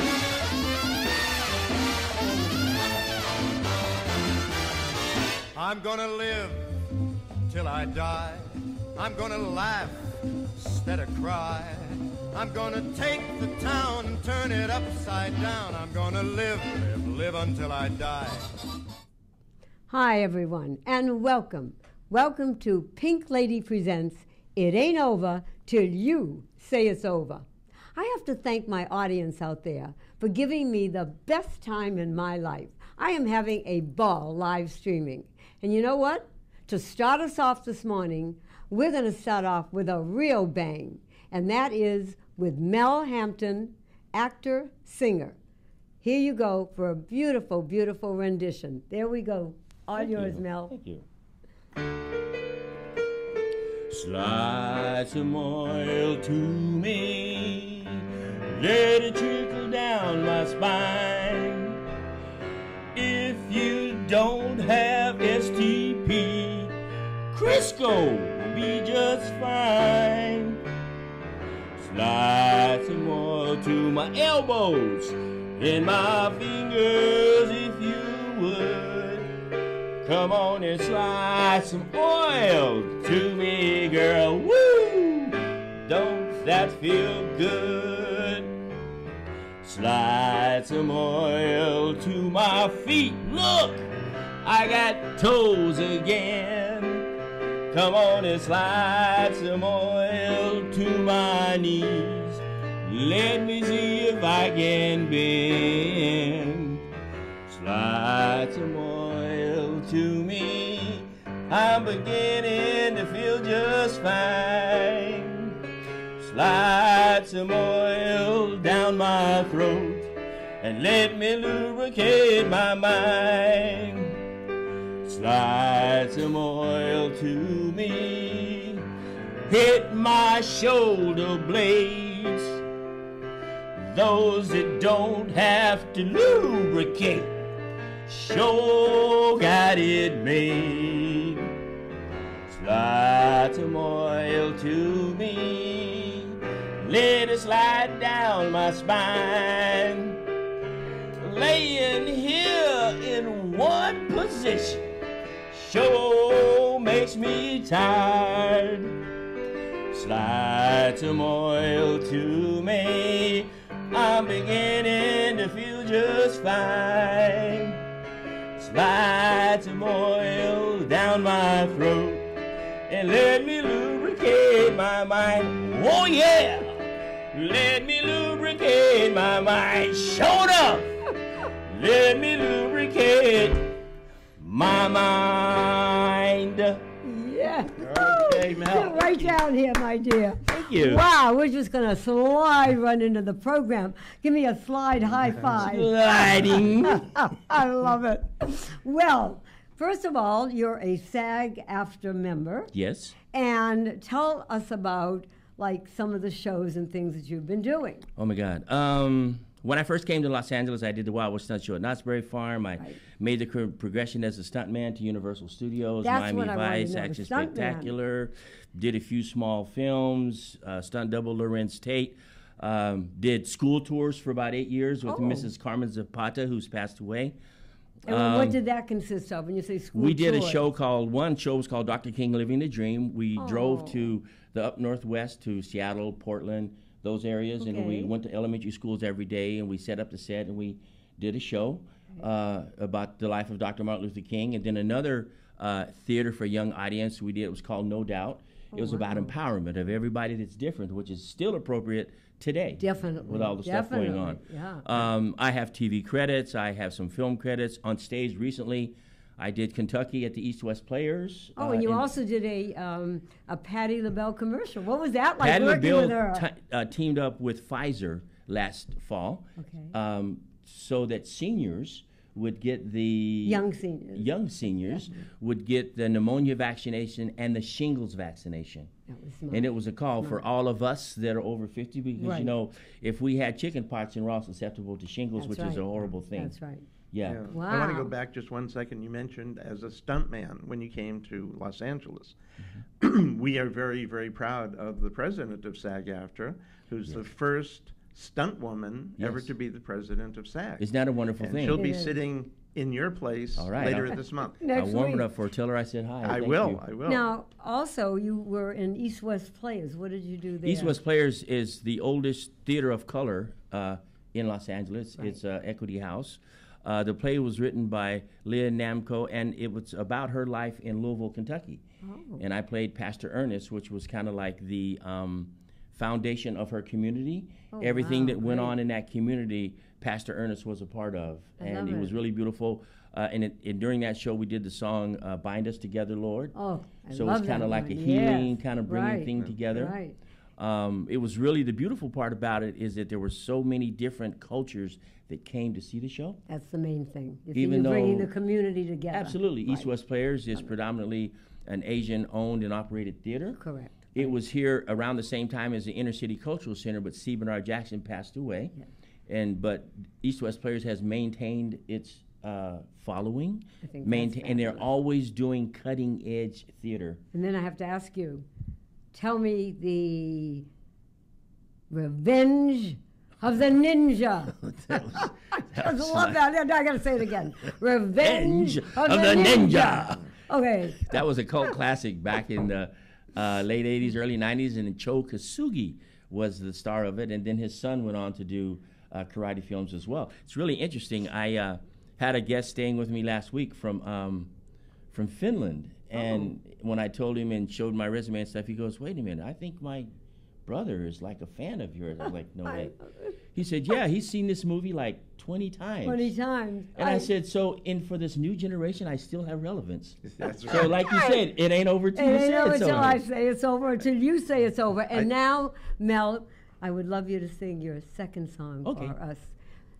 Gonna live till I die. I'm gonna laugh instead of cry. I'm gonna take the town and turn it upside down. I'm gonna live, live, live until I die. Hi, everyone, and welcome. Welcome to Pink Lady Presents It Ain't Over Till You Say It's Over. I have to thank my audience out there for giving me the best time in my life. I am having a ball live streaming. And you know what? To start us off this morning, we're going to start off with a real bang, and that is with Mel Hampton, actor, singer. Here you go for a beautiful, beautiful rendition. There we go. All Thank yours, you. Mel. Thank you. Slide some oil to me, let it trickle down my spine. If you don't have STP, Crisco will be just fine. Slide some oil to my elbows and my fingers if you would. Come on and slide some oil to me, girl. Woo! Don't that feel good? Slide some oil to my feet. Look, I got toes again. Come on and slide some oil to my knees. Let me see if I can bend. Slide some oil to me. I'm beginning to feel just fine. Slide some oil down my throat and let me lubricate my mind. Slide some oil to me. Hit my shoulder blades. Those that don't have to lubricate sure got it made. Slide some oil to me. Let it slide down my spine. Laying here in one position sure makes me tired. Slide some oil to me. I'm beginning to feel just fine. Slide some oil down my throat and let me lubricate my mind. Oh yeah, let me lubricate my mind. Show it up, let me lubricate my mind. Yeah. Okay, Mel. Right down here, my dear. Thank you. Wow, we're just going to slide right into the program. Give me a slide high five. Sliding. I love it. Well, first of all, you're a SAG-AFTRA member. Yes. And tell us about like some of the shows and things that you've been doing. Oh my God. Um, when I first came to Los Angeles, I did the Wild West Stunt Show at Knott's Berry Farm. I Right. made the progression as a stuntman to Universal Studios, That's Miami what I wanted to Vice, Action. Spectacular. Did a few small films. Uh, stunt double Larenz Tate. Um, did school tours for about eight years with Oh. Mrs. Carmen Zapata, who's passed away. And what did that consist of when you say school Um, We did a show called one show was called Dr. King Living the Dream. We Oh. drove to the up northwest to Seattle, Portland, those areas, and we went to elementary schools every day and we set up the set and we did a show uh, about the life of Dr. Martin Luther King. And then another uh, theater for young audience we did. It was called No Doubt. It was about empowerment of everybody that's different, which is still appropriate today. Definitely, With all the stuff going on. yeah. Um, I have TV credits. I have some film credits on stage recently. I did Kentucky at the East West Players. Oh, uh, and you also did a um, a Patti LaBelle commercial. What was that like Patti working LaBelle with her? ti- uh, teamed up with Pfizer last fall, Okay. um, so that seniors would get the Young seniors. young seniors would get the pneumonia vaccination and the shingles vaccination. That was smart. And it was a call for all of us that are over 50 because, Right. you know, if we had chicken pox and we're all susceptible to shingles, That's which is a horrible thing. That's right. Yeah. Yeah. I want to go back just one second. You mentioned as a stuntman when you came to Los Angeles. Mm-hmm. we are very, very proud of the president of SAG-AFTRA, who's the first stunt woman ever to be the president of SAG. Isn't that a wonderful and thing? she'll be It is. sitting in your place All right, later I'll- this month. I Next warmed week. up for tell her I said hi. I Thank will. you. I will. Now, also, you were in East West Players. What did you do there? East West Players is the oldest theater of color uh, in Los Angeles. Right. It's uh, Equity House. Uh, the play was written by Leah Nanako, and it was about her life in Louisville, Kentucky. Oh. And I played Pastor Ernest, which was kind of like the um, foundation of her community. Oh, Everything wow, that went great. on in that community, Pastor Ernest was a part of, I and love it was really beautiful. Uh, and, it, and during that show, we did the song uh, "Bind Us Together, Lord." Oh, I so it's kind of like a healing, Yes, kind of bringing right, thing together. Right. Um, it was really the beautiful part about it is that there were so many different cultures that came to see the show. That's the main thing. Even you're bringing the community together. Absolutely, East West Players is predominantly an Asian-owned and operated theater. Correct. It was here around the same time as the Inner City Cultural Center, but C. Bernard Jackson passed away, Yeah. and but East West Players has maintained its uh, following, I think that's maintain, and they're always doing cutting-edge theater. And then I have to ask you, tell me the Revenge of the Ninja. That was- I just love that. I gotta say it again. Revenge Revenge of, of the, the ninja. Ninja. Okay. That was a cult classic back in the uh, late 80s, early 90s, and Sho Kosugi was the star of it, and then his son went on to do uh, karate films as well. It's really interesting. I uh, had a guest staying with me last week from um, from Finland, and when I told him and showed my resume and stuff, he goes, "Wait a minute, I think my brother is like a fan of yours." I was like, "No way." He said, "Yeah, he's seen this movie like 20 times." Twenty times. And I, said, "So, in for this new generation, I still have relevance." That's So, right. like you said, it ain't over till you ain't say over it's over. I say it's over, until you say it's over. And now, Mel, I would love you to sing your second song Okay. for us.